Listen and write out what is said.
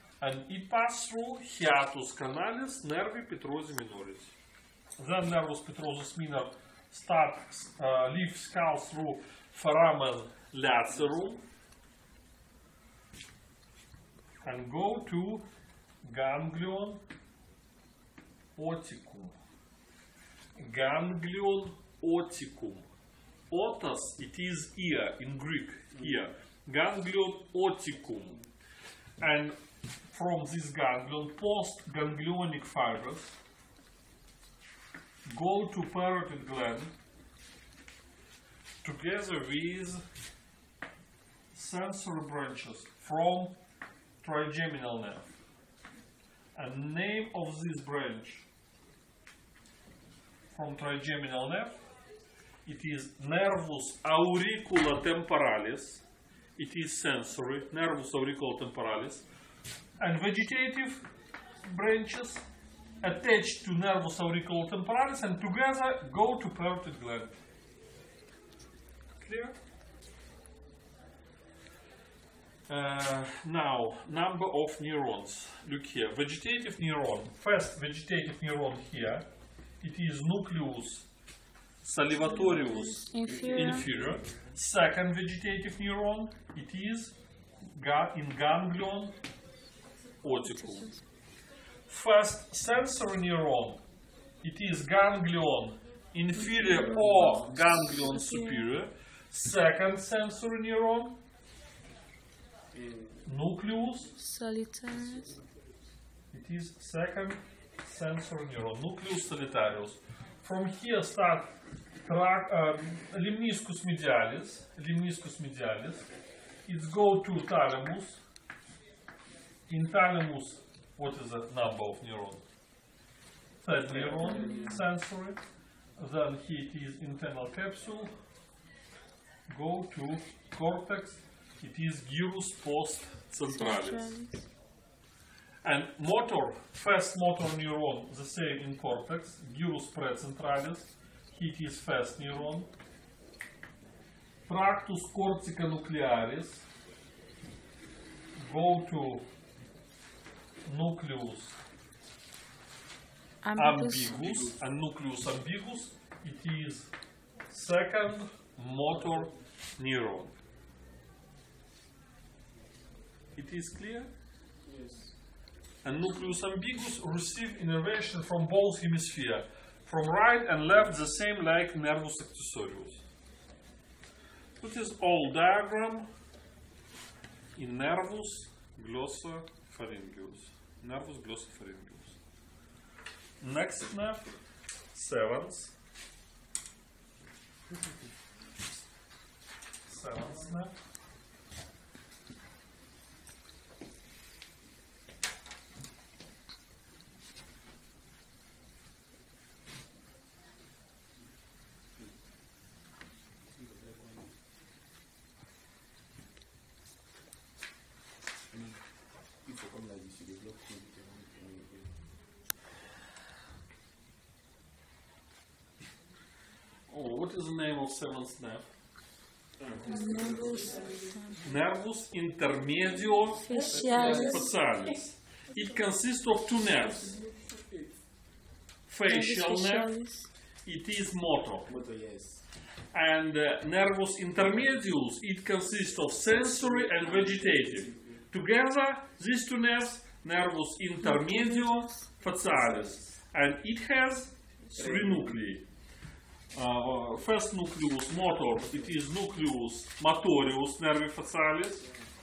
and it passes through hiatus canalis nervi petrosi minoris. Then nervus petrosus minor starts uh, leaves skull through foramen lacerum and go to ganglion oticum ganglion oticum. Otos, it is ear in Greek, ear. Ganglion oticum. And from this ganglion, post-ganglionic fibers go to parotid gland together with sensory branches from trigeminal nerve. And name of this branch from trigeminal nerve, it is nervus auriculotemporalis. It is sensory, nervus auriculotemporalis. And vegetative branches attached to nervus auriculotemporalis and together go to parotid gland. Clear? Uh, now, number of neurons. Look here. Vegetative neuron. First vegetative neuron here. It is nucleus salivatorius Inferior. inferior. Second vegetative neuron. It is in ganglion oticum. First sensory neuron. It is ganglion inferior or ganglion superior. Second sensory neuron. Nucleus Solitarius. It is second sensory neuron, nucleus solitarius. From here start trac, uh, lemniscus medialis, lemniscus medialis. It go to thalamus. In thalamus, what is the number of neurons? Third neuron, sensory. Then here it is internal capsule. Go to cortex. It is gyrus post centralis. And motor, first motor neuron, the same in cortex, gyrus precentralis, it is first neuron. Tractus corticonuclearis, go to nucleus Ambiguus. ambiguus, and nucleus ambiguus, it is second motor neuron. It is clear? and nucleus ambiguus receive innervation from both hemisphere, from right and left, the same like nervus accessorius. It is all diagram in nervus glossopharyngeus. Nervus glossopharyngeus. Next nerve, seventh. Seventh nerve. Oh, what is the name of seventh nerve? Nervus intermedio facialis. It consists of two nerves. Facial nerve, it is motor. Motor. And uh, nervus intermedius, it consists of sensory and vegetative. Together, these two nerves, nervus intermedio facialis. And it has three nuclei. Uh, first nucleus motor, it is nucleus motorius nervi facialis.